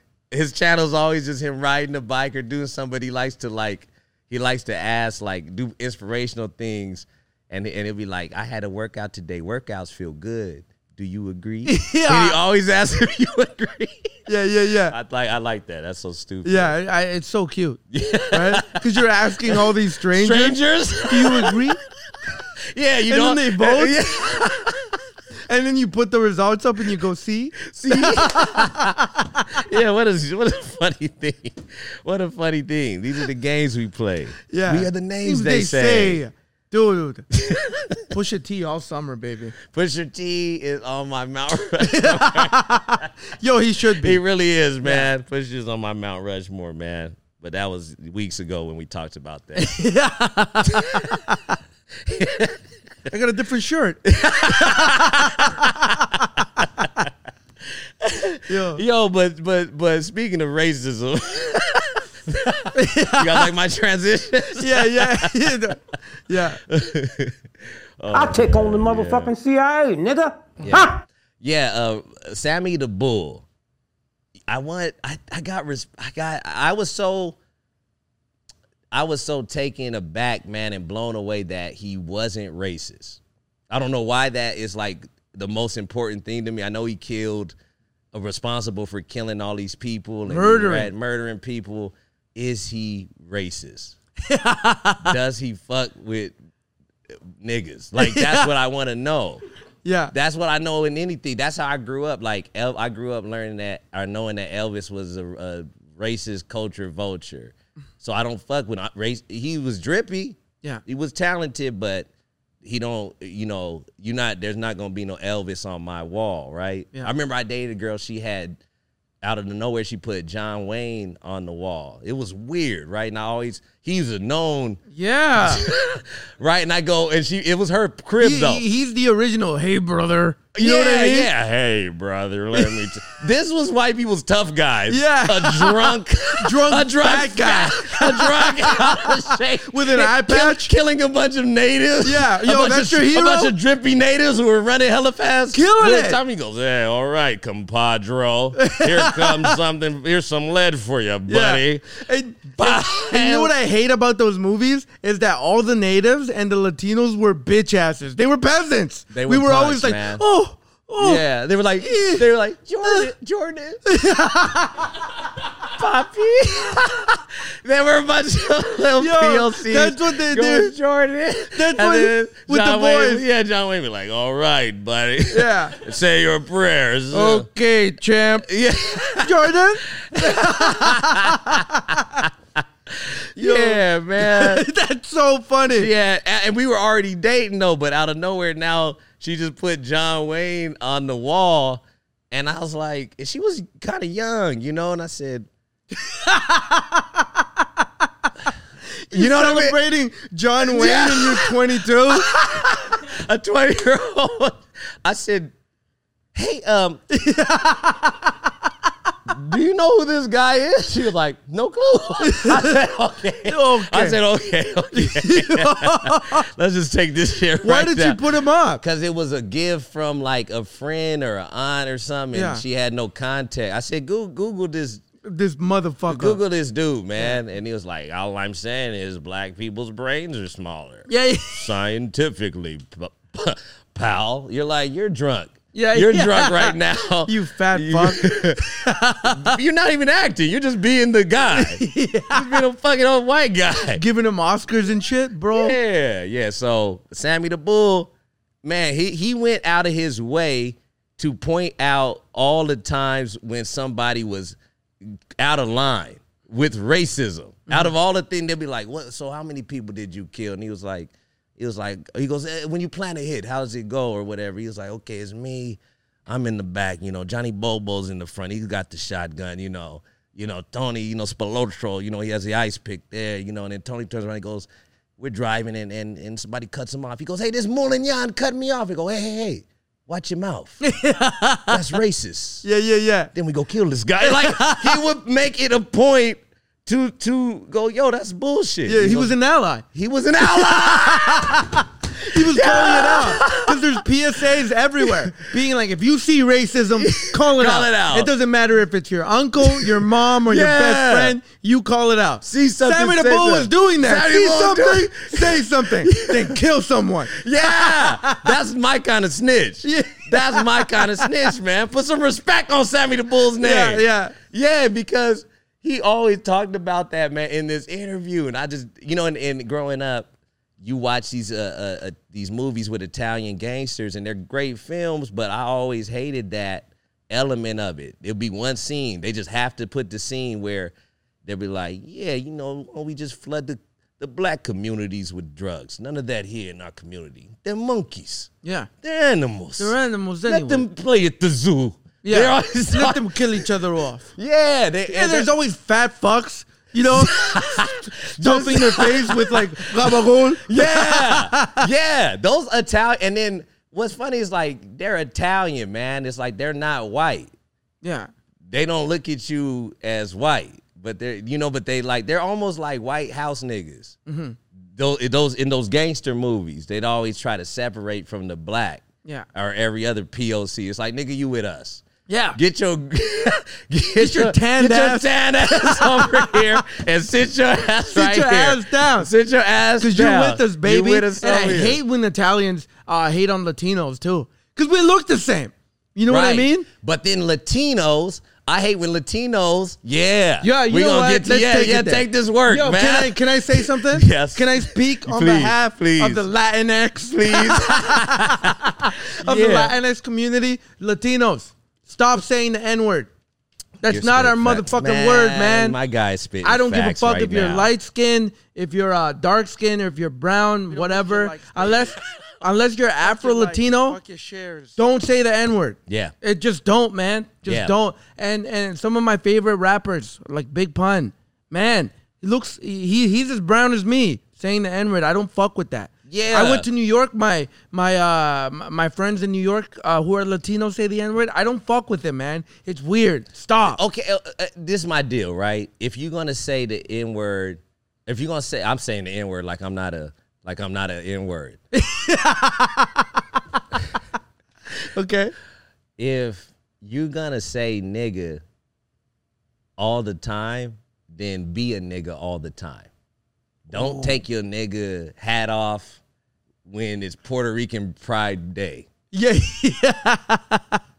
His channel's always just him riding a bike or doing something. But he likes to like he likes to ask, like, do inspirational things. And and it'll be like, I had a workout today. Workouts feel good. Do you agree? Yeah. And he always asks if you agree. Yeah, yeah, yeah. I like I like that. That's so stupid. Yeah, I, I- it's so cute. Right? Because you're asking all these strangers, Strangers? do you eh, agree? yeah, you And know then they vote. and then you put the results up and you go, see? See? yeah, what is what a funny thing. What a funny thing. These are the games we play. Yeah. We are the names they, say. Dude, push a T all summer, baby. Pusher T is on my Mount Rushmore. Yo, he should he be. really is, man. Pusher's on my Mount Rushmore, man. But that was weeks ago when we talked about that. I got a different shirt. Yo, Yo, but but but speaking of racism. you guys like my transition? yeah, yeah, you know. yeah. I take on the motherfucking CIA, nigga. Ha! Yeah, uh, Sammy the Bull. I want. I I got. Res- I got. I was so. I was so taken aback, man, and blown away that he wasn't racist. I don't know why that is like the most important thing to me. I know he killed, uh, responsible for killing all these people, and Murdering. rat- murdering people. Is he racist? Does he fuck with niggas? Like that's what I want to know. Yeah. That's what I know in anything. That's how I grew up. Like El- I grew up learning that or knowing that Elvis was a, a racist culture vulture. So I don't fuck with I- race. He was drippy. Yeah. he was talented, but he don't. You know, you not. There's not gonna be no Elvis on my wall, right? I Yeah. remember I dated a girl. She had out of the nowhere she put John Wayne on the wall. It was weird, right? And I always he's a known yeah. right, and I go and she. It was her crib He- though. he- he's the original. Hey, brother. You know what Yeah, I mean? Yeah, hey brother, let me. T- this was white people's tough guys. Yeah. a drunk, Drunk a drunk fat guy. a drunk out of shape With an eye kill- patch? killing a bunch of natives. Yeah, A yo, bunch that's of, your A bunch hero? of drippy natives who were running hella fast, Killing Little it. Tommy goes, "Hey, all right, compadre, here comes something. Here's some lead for you, buddy." And, Bye. and you know what I hate about those movies is that all the natives and the Latinos were bitch asses. They were peasants. They we were were punks, always like, man. oh, oh, Yeah, they were like, they were like, Jordan, Jordan, Poppy. they were a bunch of little Yo, PLCs. that's what they going, do. Jordan. That's And what- then with the John Wayne- boys. Yeah, John Wayne be like, all right, buddy. Yeah. Oh, Say your prayers. Okay, champ. Yeah. Jordan. Yeah, man. That's so funny. Yeah, a- and we were already dating though, but out of nowhere now she just put John Wayne on the wall, and I was like, and she was kind of young, you know, and I said, you know what I mean? Celebrating John Wayne Yeah. and you're 22. A twenty year old. I said, hey, um, do you know who this guy is? She was like, no clue. I said, okay. Okay. I said, okay, okay. Let's just take this shit. Why right did now. you put him up? Cause it was a gift from like a friend or an aunt or something. Yeah. And she had no contact. I said, Google, Google this, This motherfucker. Google this dude, man. And he was like, all I'm saying is black people's brains are smaller. Yeah. yeah. Scientifically, p- p- pal. You're like, you're drunk. Yeah, You're yeah. drunk right now. You fat You- fuck. You're not even acting. You're just being the guy. Just being a fucking old white guy. Giving him Oscars and shit, bro. Yeah, yeah. So Sammy the Bull, man, he he went out of his way to point out all the times when somebody was out of line with racism. Out of all the things, they'll be like, "What? So how many people did you kill?" And he was like, "He was like, he goes, eh, when you plan a hit, how does it go or whatever?" He was like, "Okay, it's me. I'm in the back. You know, Johnny Bobo's in the front. He's got the shotgun. You know." You know, Tony, you know, Spolotro, you know, he has the ice pick there, you know, and then Tony turns around and goes, we're driving and, and, and somebody cuts him off. He goes, hey, this Moulignon cut me off. He go, hey, hey, hey, watch your mouth. That's racist Yeah, yeah, yeah. then we go kill this guy. Like he would make it a point to to go, yo, that's bullshit. Yeah, You he know, was an ally. he was an ally. He was calling it out because there's PSAs everywhere, being like, if you see racism, call it Call out. it out. doesn't matter if it's your uncle, your mom, or your Yeah. best friend. You call it out. See something, Sammy the say Bull was something. doing that. Sammy see the Bull something, say something, then kill someone. yeah, that's my kind of snitch. Yeah. that's my kind of snitch, man. Put some respect on Sammy the Bull's name. Yeah, yeah. Yeah, because he always talked about that man in this interview, and I just you know, and, and growing up, you watch these uh, uh, uh these movies with Italian gangsters, and they're great films, but I always hated that element of it. It'll be one scene; they just have to put the scene where they'll be like, "Yeah, you know, why don't we just flood the." The black communities with drugs. None of that here in our community. They're monkeys. Yeah. They're animals. They're animals Let anyway. them play at the zoo. yeah. They're always Let them kill each other off. yeah, they, Yeah, there's always fat fucks, you know, dumping their face with like gabagool. yeah, yeah. Those Italian, and then what's funny is like they're Italian, man. It's like they're not white. Yeah. They don't look at you as white, but they're you know, but they like they're almost like white house niggas. Those, those in those gangster movies, they'd always try to separate from the black. Yeah. or every other POC. It's like nigga, you with us. Yeah. Get your get, your tanned get ass- your tan ass over here and sit your ass Sit right your here. ass down. Sit your ass Because you're down. with us, You baby. with us and I over here. hate when Italians uh, hate on Latinos too. Because we look the same. You know what I Right. mean? But then Latinos, I hate when Latinos. Yeah, Yeah, you we know gonna what? get to Let's yeah, take it yeah. there. Take this work, Yo, man. can I can I say something? Yes. Can I speak on Please, behalf of please. the Latinx please? of the Yeah. Latinx community? Latinos, stop saying the N word. That's You're not our spitting facts. motherfucking word, man. My guy's spitting. I don't give a facts fuck right if you're now. light skinned, if you're uh, dark skinned, or if you're brown, whatever. unless unless you're Afro Latino, Fuck your shares. don't say the N word. Yeah. It just don't, man. Just Yeah. don't. And and some of my favorite rappers, like Big Pun, man, he looks he he's as brown as me. Saying the N word, I don't fuck with that. Yeah. I went to New York. My my uh my my friends in New York uh, who are Latino say the N word. I don't fuck with it, man. It's weird. Stop. okay, uh, uh, this is my deal, right? If you're gonna say the N word, if you're gonna say, I'm saying the N word like I'm not a like I'm not an N word. Okay. if you're gonna say nigga all the time, then be a nigga all the time. Don't take your nigga hat off when it's Puerto Rican Pride Day. Yeah.